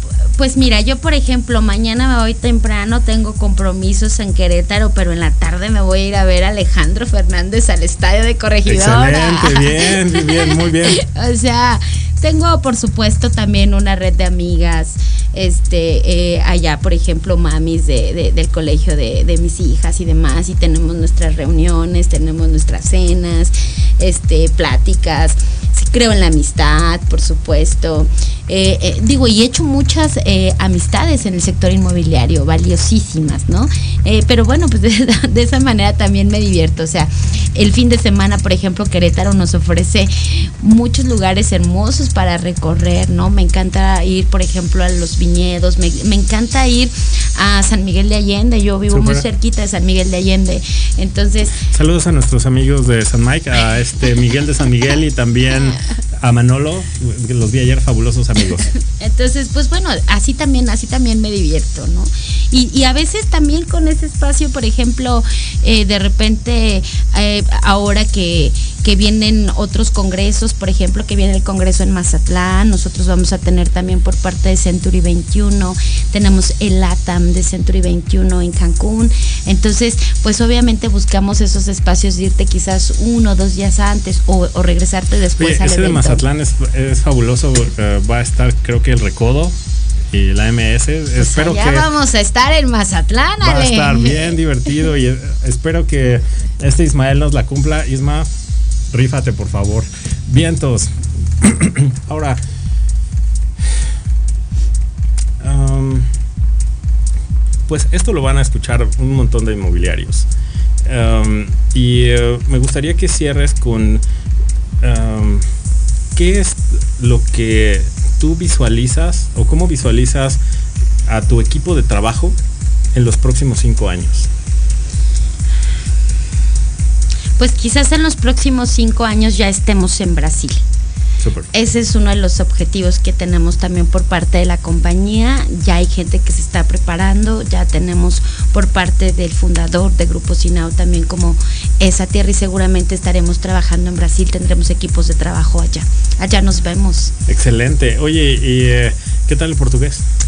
Pues mira, yo por ejemplo, mañana me voy temprano, tengo compromisos en Querétaro, pero en la tarde me voy a ir a ver a Alejandro Fernández al estadio de Corregidora. Excelente, bien, bien, muy bien. o sea, tengo por supuesto también una red de amigas, este, eh, allá por ejemplo mamis de, de, del colegio de, de, mis hijas y demás, y tenemos nuestras reuniones, tenemos nuestras cenas, este, pláticas, creo en la amistad, por supuesto. Eh, eh, digo, y he hecho muchas eh, amistades en el sector inmobiliario, valiosísimas, ¿no? Eh, pero bueno, pues de, de, esa manera también me divierto. O sea, el fin de semana, por ejemplo, Querétaro nos ofrece muchos lugares hermosos para recorrer, ¿no? Me encanta ir, por ejemplo, a los viñedos, me, me encanta ir a San Miguel de Allende, yo vivo Super. muy cerquita de San Miguel de Allende. Entonces. Saludos a nuestros amigos de San Mike, a este Miguel de San Miguel y también a Manolo, los vi ayer fabulosos amigos. Entonces, pues bueno, así también, así también me divierto, ¿no? Y, y a veces también con ese espacio, por ejemplo, eh, de repente, eh, ahora que, que vienen otros congresos, por ejemplo, que viene el congreso en Mazatlán, nosotros vamos a tener también por parte de Century 21, tenemos el ATAM de Century 21 en Cancún, entonces, pues obviamente buscamos esos espacios de irte quizás uno o dos días antes o, o regresarte después Oye, al ese de Mazatlán es, es fabuloso, uh, va a estar creo que el Recodo y la MS. Pues espero allá que vamos a estar en Mazatlán, va a estar bien divertido y espero que este Ismael nos la cumpla. Isma, rífate por favor. Vientos. Ahora, um, pues esto lo van a escuchar un montón de inmobiliarios. Um, y uh, me gustaría que cierres con um, qué es lo que tú visualizas o cómo visualizas a tu equipo de trabajo en los próximos cinco años. Pues quizás en los próximos cinco años ya estemos en Brasil. Super. Ese es uno de los objetivos que tenemos también por parte de la compañía. Ya hay gente que se está preparando, ya tenemos por parte del fundador de Grupo Sinao también como esa tierra y seguramente estaremos trabajando en Brasil, tendremos equipos de trabajo allá. Allá nos vemos. Excelente. Oye, ¿y eh, qué tal el portugués?